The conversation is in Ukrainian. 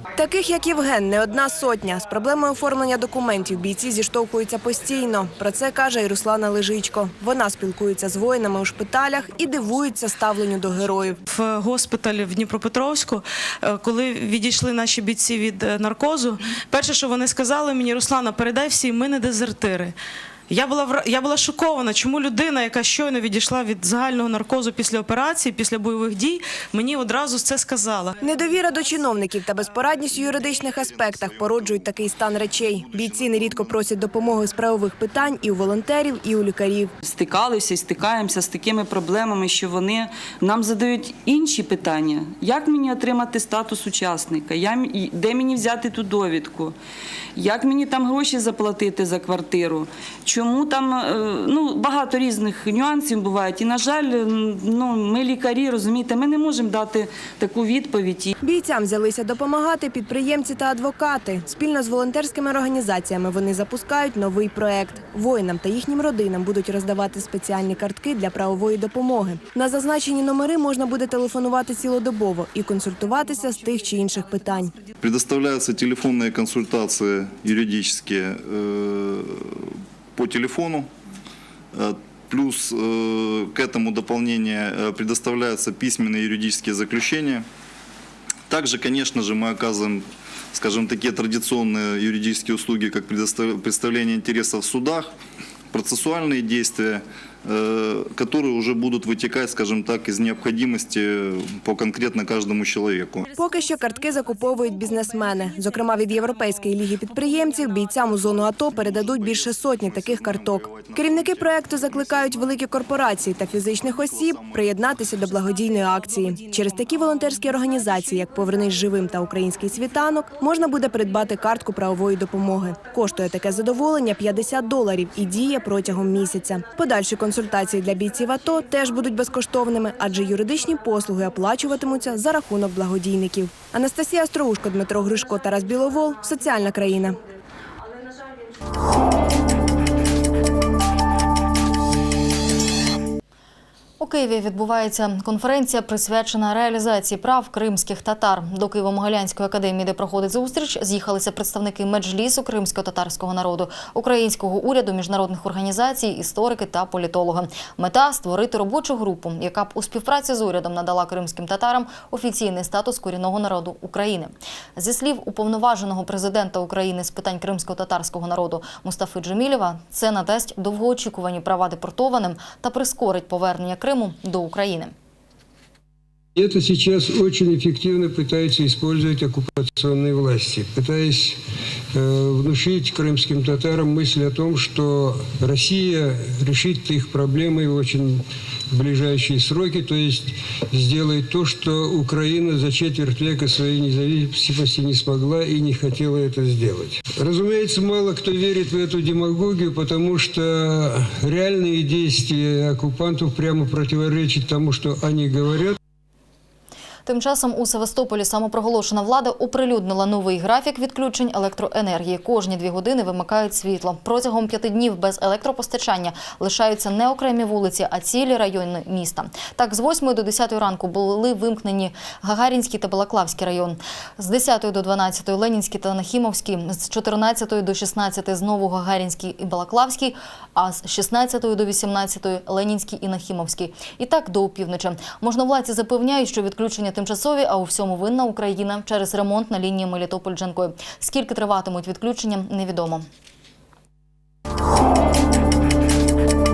Таких як Євген, не одна сотня. З проблемою оформлення документів бійці зіштовхуються постійно. Про це каже і Руслана Лежичко. Вона спілкується з воїнами у шпиталях і дивується ставленню до героїв. в госпіталі в Дніпропетровську, е, коли відійшли наші бійці від е, наркозу, перше, що вони сказали мені, Руслана, передай всім, ми не дезертири. Я була вра- я була шокована, чому людина, яка щойно відійшла від загального наркозу після операції, після бойових дій, мені одразу це сказала. Недовіра до чиновників та безпорадність у юридичних аспектах породжують такий стан речей. Бійці нерідко просять допомоги з правових питань і у волонтерів, і у лікарів. стикалися і стикаємося з такими проблемами, що вони нам задають інші питання: як мені отримати статус учасника, Я м- де мені взяти ту довідку, як мені там гроші заплатити за квартиру, чому там е, ну багато різних нюансів бувають. І на жаль, ну ми лікарі, розумієте, ми не можемо дати таку відповідь. Бійцям взялися допомагати підприємці та адвокати. Спільно з волонтерськими організаціями вони запускають новий проект. Воїнам та їхнім родинам будуть роздавати спеціальні картки для правової допомоги. На зазначені номери можна буде телефонувати цілодобово і консультуватися з тих чи інших питань. Предоставляются телефонные консультации юридические э, по телефону. Э, плюс э, к этому дополнение э, предоставляются письменные юридические заключения. Также, конечно же, мы оказываем, скажем, такие традиционные юридические услуги, как представление интересов в судах, процессуальные действия – которые уже будут вытекать, скажем так, из необходимости по конкретно каждому человеку. Поки що картки закуповують бізнесмени. Зокрема, від Європейської ліги підприємців бійцям у зону АТО передадуть більше сотні таких карток. Керівники проекту закликають великі корпорації та фізичних осіб приєднатися до благодійної акції. Через такі волонтерські організації, як Повернись живим та Український світанок, можна буде придбати картку правової допомоги. Коштує таке задоволення 50 доларів і діє протягом місяця. Подальші консультації для бійців АТО теж будуть безкоштовними, адже юридичні послуги оплачуватимуться за рахунок благодійників. Анастасія Остроушко, Дмитро Гришко, Тарас Біловол. Соціальна країна. У Києві відбувається конференція, присвячена реалізації прав кримських татар. До Києво-Могилянської академії, де проходить зустріч, з'їхалися представники меджлісу кримсько-татарського народу, українського уряду, міжнародних організацій, історики та політологи. Мета створити робочу групу, яка б у співпраці з урядом надала кримським татарам офіційний статус корінного народу України. Зі слів уповноваженого президента України з питань кримсько-татарського народу Мустафи Джемілєва, це надасть довгоочікувані права депортованим та прискорить повернення Криму до України. Это сейчас очень эффективно пытаются использовать оккупационные власти, пытаясь э, внушить крымским татарам мысль о том, что Россия решит их проблемы в очень ближайшие сроки, то есть сделает то, что Украина за четверть века своей независимости не смогла и не хотела это сделать. Разумеется, мало кто верит в эту демагогию, потому что реальные действия оккупантов прямо противоречат тому, что они говорят. Тим часом у Севастополі самопроголошена влада оприлюднила новий графік відключень електроенергії. Кожні дві години вимикають світло. Протягом п'яти днів без електропостачання лишаються не окремі вулиці, а цілі райони міста. Так, з 8 до 10 ранку були вимкнені Гагарінський та Балаклавський район, з 10 до 12 Ленінський та Нахімовський, з 14 до 16 знову Гагарінський і Балаклавський, а з 16 до 18 Ленінський і Нахімовський. І так до опівночі. Можновладці запевняють, що відключення тимчасові, а у всьому винна Україна через ремонт на лінії Мелітополь-Джанкой. Скільки триватимуть відключення, невідомо.